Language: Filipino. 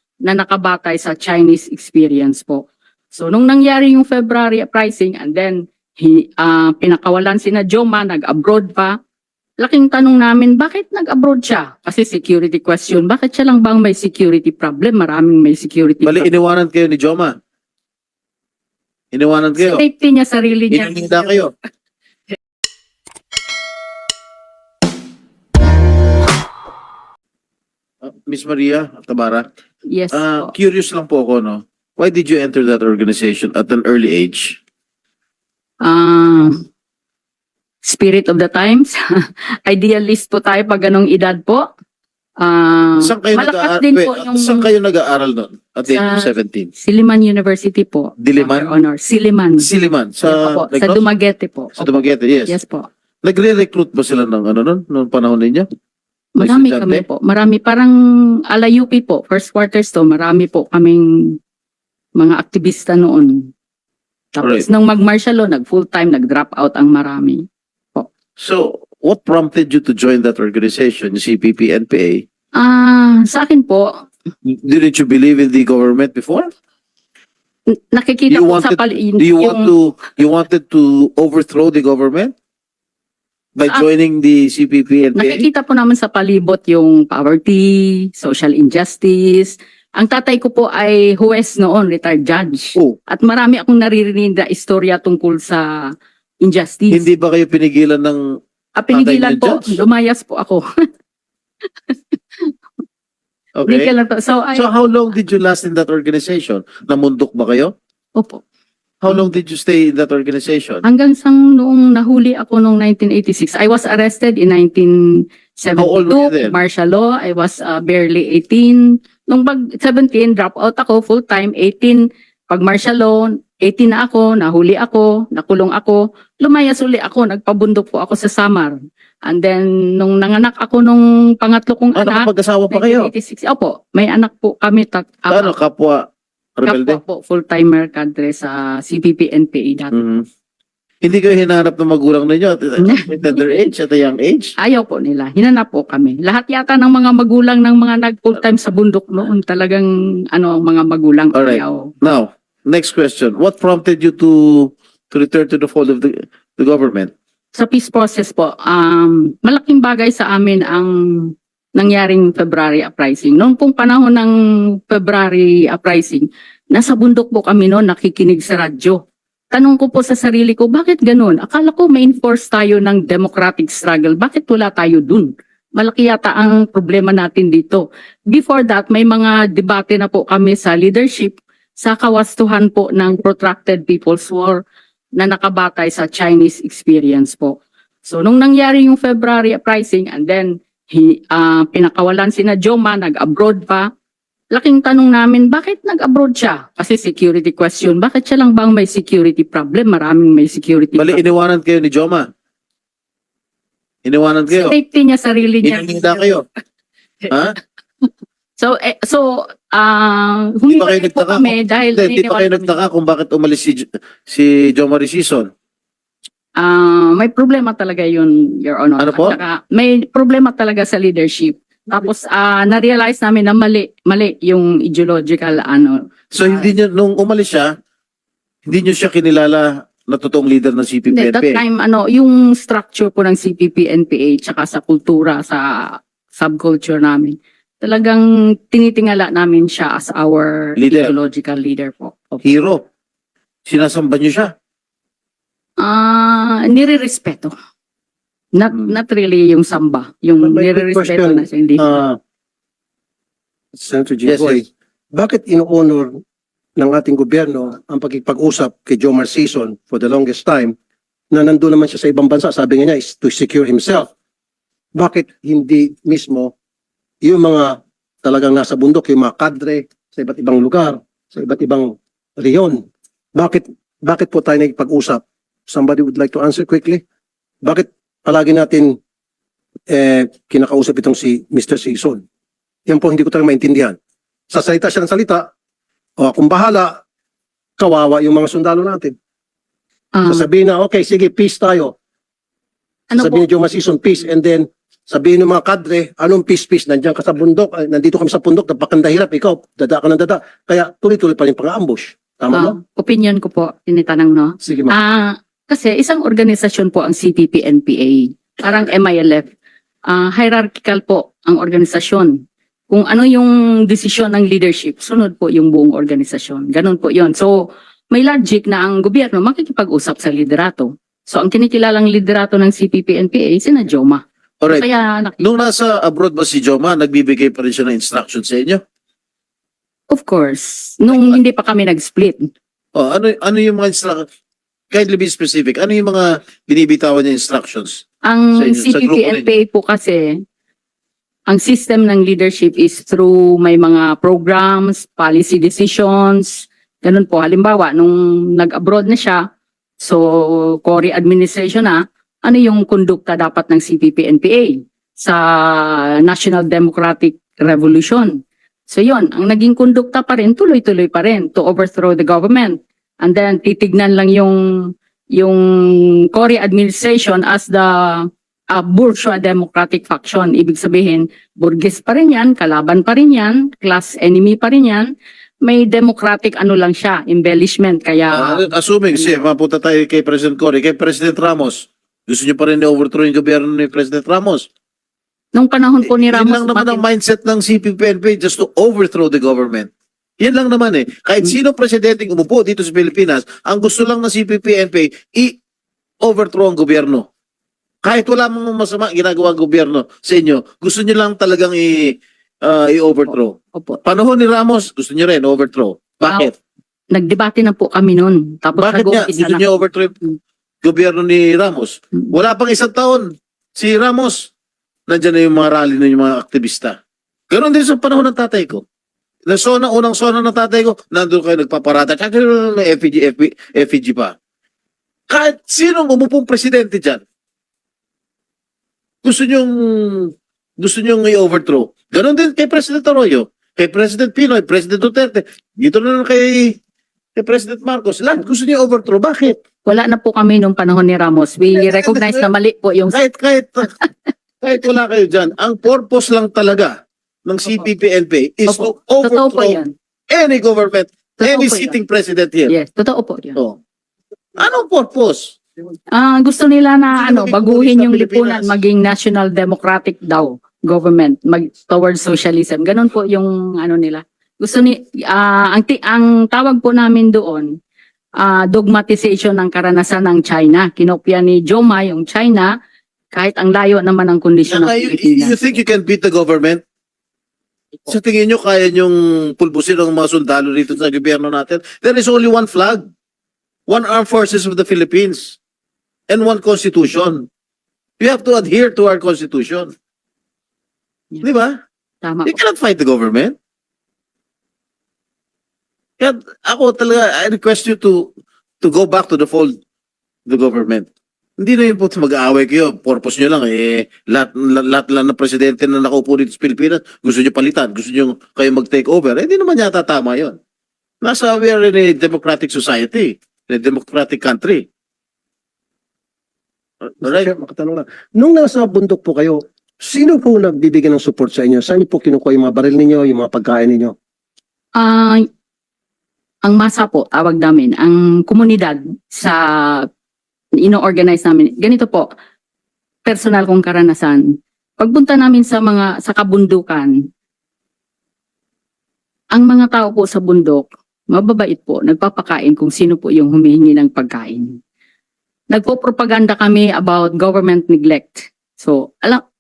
na nakabatay sa Chinese experience po. So, nung nangyari yung February uprising and then hi, ah, pinakawalan si na Joma, nag-abroad pa, laking tanong namin, bakit nag-abroad siya? Kasi security question. Bakit siya lang bang may security problem? Maraming may security Bali, problem. iniwanan kayo ni Joma. Iniwanan kayo. Safety niya, sarili niya. Ininda kayo. Uh, Miss Maria Tabara, Yes uh, po. curious lang po ako, no? Why did you enter that organization at an early age? Ah, spirit of the times. Idealist po tayo pag ganong edad po. Ah, Saan kayo malakas din Wait, po yung Saan kayo nag-aaral noon? At the age of Sa- 17? Siliman University po. Diliman? Honor. Siliman. Siliman. Sa, po, sa? Dumaguete po. Sa Dumaguete, yes. Yes po. Nagre-recruit ba sila ng ano nun? Noong panahon ninyo? Marami kami po. Marami. Parang ala UP po. First quarters to. Marami po kaming mga aktivista noon. Tapos Alright. nung mag-martial law, nag-full-time, nag-drop out ang marami. So, what prompted you to join that organization, yung CPP, NPA? Ah, sa akin po, Didn't you believe in the government before? n- nakikita You po sa wanted- pali- Do you yung- want to you wanted to overthrow the government by Ah. joining the CPP and PA? Nakikita po naman sa palibot yung poverty, social injustice. Ang tatay ko po ay huwes noon, retired judge. Oh, At marami akong naririnig na istorya tungkol sa injustice. hindi ba kayo pinigilan ng Ah, pinigilan po, judge? lumayas po ako. Okay. Pinigilan po. So, ay, So how long did you last in that organization? Namundok ba kayo? opo. How long did you stay in that organization? Hanggang sang noong nahuli ako noong 1986, I was arrested in How old were you 1972, then? martial law. I was uh, barely 18. Nung pag 17, drop out ako full-time, 18. Pag martial law, 18 na ako, nahuli ako, nakulong ako. Lumayas uli ako, nagpabundok po ako sa Samar. And then, nung nanganak ako nung pangatlo kong Ah, anak, nakapag-asawa pa kayo? 1986, opo, may anak po kami. Tat, Ano, kapwa rebelde? Kapwa po, full-timer kadre sa CPP NPA dati. Mhm. Hindi kayo hinahanap ng magulang ninyo at tender age, at a young age? Ayaw po nila. Hinanap po kami. Lahat yata ng mga magulang ng mga nag full-time sa bundok noon talagang ano ang mga magulang Alright. ayaw. Now, next question. What prompted you to to return to the fold of the the government? Sa peace process po, um, malaking bagay sa amin ang nangyaring February uprising. Noong pong panahon ng February uprising, nasa bundok po kami noon nakikinig sa radyo. Tanong ko po sa sarili ko, bakit ganun? Akala ko may enforce tayo ng democratic struggle. Bakit wala tayo dun? Malaki yata ang problema natin dito. Before that, may mga debate na po kami sa leadership sa kawastuhan po ng protracted People's War na nakabatay sa Chinese experience po. So, nung nangyari yung February uprising and then hi, ah, pinakawalan si na Joma, nag-abroad pa, laking tanong namin, bakit nag-abroad siya? Kasi security question. Bakit siya lang bang may security problem? Maraming may security Bali, problem. iniwanan kayo ni Joma. Iniwanan kayo. Safety niya, sarili niya. Ininda kayo. Ha? So, eh, so, ah, Di ba kayo humiwalay po nagtaka? kami dahil Hindi, di pa kayo naniniwala kami- nagtaka kung bakit umalis si, si Joma Resison. Ah, may problema talaga yun, Your Honor. Ano po? At saka, may problema talaga sa leadership. Tapos, ah, na-realize namin na mali, mali yung ideological, ano. So, hindi nyo, nung umalis siya, hindi nyo siya kinilala na totoong leader ng Hindi, that time, ano, yung structure po ng CPP, NPA, tsaka sa kultura, sa subculture namin, talagang tinitingala namin siya as our Leader. ideological leader po. Hero. Sinasamba nyo siya. Ah, nire-respeto. Not, Hmm. not really yung samba. Yung But my quick nire-respeto question, na siya, hindi. Ah, Senator yes, Jinggoy, yes. bakit ino-honor ng ating gobyerno ang pagkipag-usap kay Jomar Season for the longest time na nandun naman siya sa ibang bansa, sabi nga niya is to secure himself. Bakit hindi mismo yung mga talagang nasa bundok, yung mga kadre sa iba't ibang lugar, sa iba't ibang reyon, bakit bakit po tayo nagpag-usap? Somebody would like to answer quickly? Bakit palagi natin eh, kinakausap itong si Mr. Season? Yan po hindi ko talaga maintindihan. sasalita siya ng salita, o akong bahala, kawawa yung mga sundalo natin. Ah, Sasabihin na, okay, sige, peace tayo. ano po? sabihin niyo season peace and then sabihin ng mga kadre, anong peace, nandiyan ka sa bundok, ay, nandito kami sa bundok, napakandahirap, ikaw, dada ka ng dada. Kaya tuloy-tuloy pa rin pang-ambush. Tama ba? Ah, opinion ko po, tinitanong no. Sige, ma'am. Ah, kasi isang organisasyon po ang CPP-NPA, parang MILF. Ah, hierarchical po ang organisasyon. Kung ano yung desisyon ng leadership, sunod po yung buong organisasyon. Ganun po yon. So, may logic na ang gobyerno makikipag-usap sa liderato. So, ang kinikilalang liderato ng CPP-NPA, sina Joma. Alright. Kaya, nak- Nung nasa abroad ba si Joma, nagbibigay pa rin siya ng instruction sa inyo? of course, nung hindi pa kami nag-split, Oh, ano ano yung mga instruction? Kindly be specific. Ano yung mga binibitawan niya instructions? Ang inyo, sa grupo CPP-NPA po kasi, ang system ng leadership is through may mga programs, policy decisions, ganun po. Halimbawa, nung nag-abroad na siya, so Cory administration na, ano yung kondukta dapat ng CPP-NPA sa National Democratic Revolution. So yon ang naging kondukta pa rin, tuloy-tuloy pa rin to overthrow the government. And then titignan lang yung yung Cory administration as the uh, bourgeois democratic faction. Ibig sabihin, burgess pa rin yan, kalaban pa rin yan, class enemy pa rin yan. May democratic ano lang siya, embellishment. Kaya, Ah, assuming, sige, mapunta tayo kay President Cory, kay President Ramos. Gusto niyo pa rin i-overthrow yung gobyerno ni President Ramos? nung panahon po ni Ramos, lang naman ang mindset ng CPP-NP just to overthrow the government. Yan lang naman eh. Kahit Hmm. sino presidente umupo dito sa Pilipinas, ang gusto lang ng CPP-NP, i-overthrow ang gobyerno. Kahit wala mong masama ginagawa ang gobyerno sa inyo, gusto nyo lang talagang i- ah, i-overthrow. Opo. Panahon ni Ramos, gusto nyo rin overthrow. Bakit? Nagdebate na po kami noon. Tapos Bakit nag-uumpisa Gusto nyo overthrow yung gobyerno ni Ramos? Wala pang isang taon. Si Ramos, nandyan na yung mga rally ng mga aktivista. Ganon din sa panahon ng tatay ko. Na sona, unang sona ng tatay ko, nandun kayo nagpaparata. Tsaka FEG, FB, FEG pa. Kahit sinong umupong presidente dyan, gusto nyong, gusto nyong i-overthrow. Ganon din kay President Arroyo, kay President Pinoy, President Duterte, dito na lang kay, kay President Marcos. Lahat gusto niyo overthrow. Bakit? Wala na po kami nung panahon ni Ramos. We Eh, recognize na mali po yung kahit kahit kahit wala kayo diyan, ang purpose lang talaga ng CPP-NP is Opo. to Totoo po overthrow yan. any government, Totoo any po yan. sitting president here. Yes, totoo po yan. Oh. Anong purpose? Ah, gusto nila na ano, baguhin yung lipunan, maging national democratic daw government, mag towards socialism. Ganon po yung ano nila. Gusto ni ah, ang ang tawag po namin doon ah, dogmatization ng karanasan ng China. Kinopya ni Joma yung China kahit ang layo naman ang kondisyon ng Pilipinas. you think you can beat the government? Sa tingin nyo, kaya nyong pulbusin ang mga sundalo dito sa gobyerno natin? There is only one flag. One armed forces of the Philippines. And one constitution. You have to adhere to our constitution. Yeah. Di ba? Tama You cannot fight the government. Kaya ako talaga, I request you to to go back to the fold the government. Hindi na yun po mag-aaway kayo. Purpose nyo lang eh. Lahat, lahat, lahat lang ng presidente na nakaupo dito sa Pilipinas, gusto nyo palitan, gusto nyo kayo mag-take over. Eh, hindi naman yata tama yun. Nasa, we are in a democratic society, in a democratic country. Alright? Sir, makatanong lang. Nung nasa bundok po kayo, sino po nagbibigay ng support sa inyo? Saan niyo po kinukuha yung mga baril ninyo, yung mga pagkain ninyo? Ah, ang masa po, tawag namin, ang komunidad sa ino-organize namin. Ganito po, personal kong karanasan. Pagpunta namin sa mga sa kabundukan, ang mga tao po sa bundok, mababait po, nagpapakain kung sino po yung humihingi ng pagkain. Nagpo-propaganda kami about government neglect. So, alam,